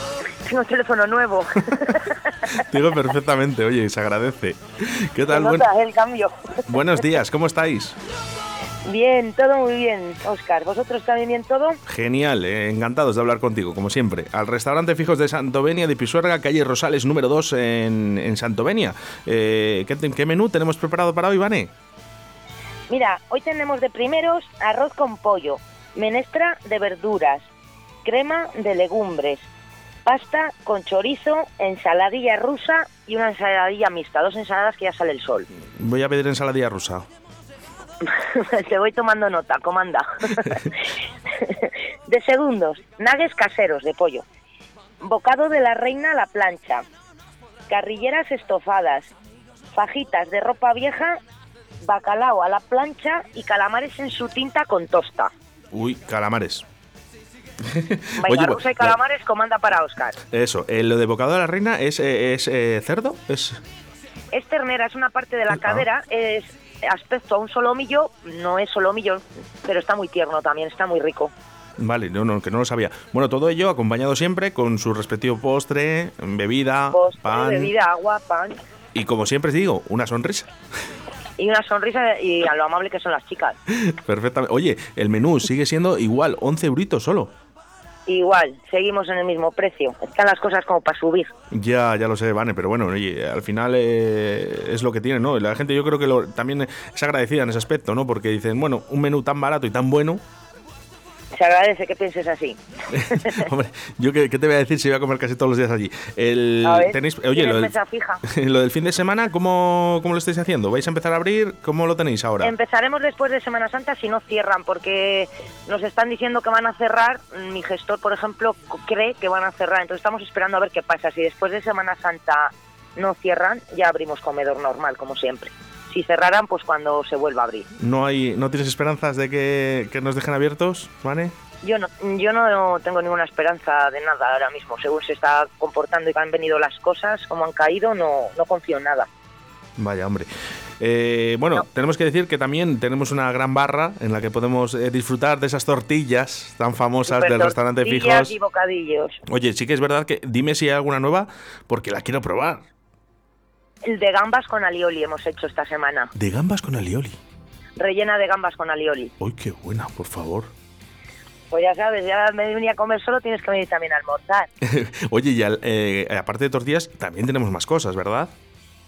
Tengo teléfono nuevo. Te oigo perfectamente, oye, se agradece. ¿Qué Se tal? Buen- nota el cambio. Buenos días, ¿cómo estáis? Bien, todo muy bien, Oscar. ¿Vosotros también bien todo? Genial, eh, encantados de hablar contigo, como siempre. Al restaurante Fijos de Santovenia de Pisuerga, calle Rosales número 2 en, en Santovenia. Eh, ¿qué, te- qué menú tenemos preparado para hoy, Vane? Mira, hoy tenemos de primeros arroz con pollo, menestra de verduras, crema de legumbres, pasta con chorizo, ensaladilla rusa y una ensaladilla mixta. Dos ensaladas que ya sale el sol. Voy a pedir ensaladilla rusa. Te voy tomando nota, comanda. de segundos, nagues caseros de pollo. Bocado de la reina a la plancha. Carrilleras estofadas. Fajitas de ropa vieja. Bacalao a la plancha y calamares en su tinta con tosta. Uy, calamares. Vaina bu- rusa y pues, calamares, comanda para Oscar. Eso, eh, lo de bocado de la reina es, eh, es eh, cerdo, es Es ternera, Este es una parte de la Ah. cadera, es aspecto a un solomillo, no es solomillo, pero está muy tierno también, está muy rico. vale, no, no, que no lo sabía. Bueno, todo ello acompañado siempre con su respectivo postre, bebida, Postre, Ah, pan bebida, agua, pan. y como siempre digo, una sonrisa. Y una sonrisa y a lo amable que son las chicas. Perfectamente. Oye, el menú sigue siendo igual, 11 euritos solo. Igual, seguimos en el mismo precio. Están las cosas como para subir. Ya, ya lo sé, Vane, pero bueno, oye, al final eh, es lo que tiene, ¿no? La gente yo creo que lo- también es agradecida en ese aspecto, ¿no? Porque dicen, bueno, un menú tan barato y tan bueno, Se agradece que pienses así. Hombre, yo qué, qué te voy a decir si voy a comer casi todos los días allí. El, A ver, tenéis, oye, ¿tienes lo del, mesa fija? lo del fin de semana, ¿cómo, ¿cómo lo estáis haciendo? ¿Vais a empezar a abrir? ¿Cómo lo tenéis ahora? Em- Empezaremos después de Semana Santa si no cierran, porque nos están diciendo que van a cerrar. Mi gestor, por ejemplo, co- cree que van a cerrar. Entonces estamos esperando a ver qué pasa. Si después de Semana Santa no cierran, ya abrimos comedor normal, como siempre. Si cerraran, pues cuando se vuelva a abrir. ¿No, hay, ¿No tienes esperanzas de que, que nos dejen abiertos, ¿vale? Yo no, yo no tengo ninguna esperanza de nada ahora mismo. Según se está comportando y que han venido las cosas, como han caído, no, no confío en nada. Vaya, hombre. Eh, bueno, No. tenemos que decir que también tenemos una gran barra en la que podemos eh, disfrutar de esas tortillas tan famosas del Super restaurante tortillas Fijos. y bocadillos. Oye, sí que es verdad que dime si hay alguna nueva, porque la quiero probar. El de gambas con alioli hemos hecho esta semana. De gambas con alioli. Rellena de gambas con alioli. ¡Uy, qué buena, por favor! Pues ya sabes, ya me venía a comer solo, tienes que venir también a almorzar. Oye, y al- eh, aparte de tortillas, también tenemos más cosas, ¿verdad?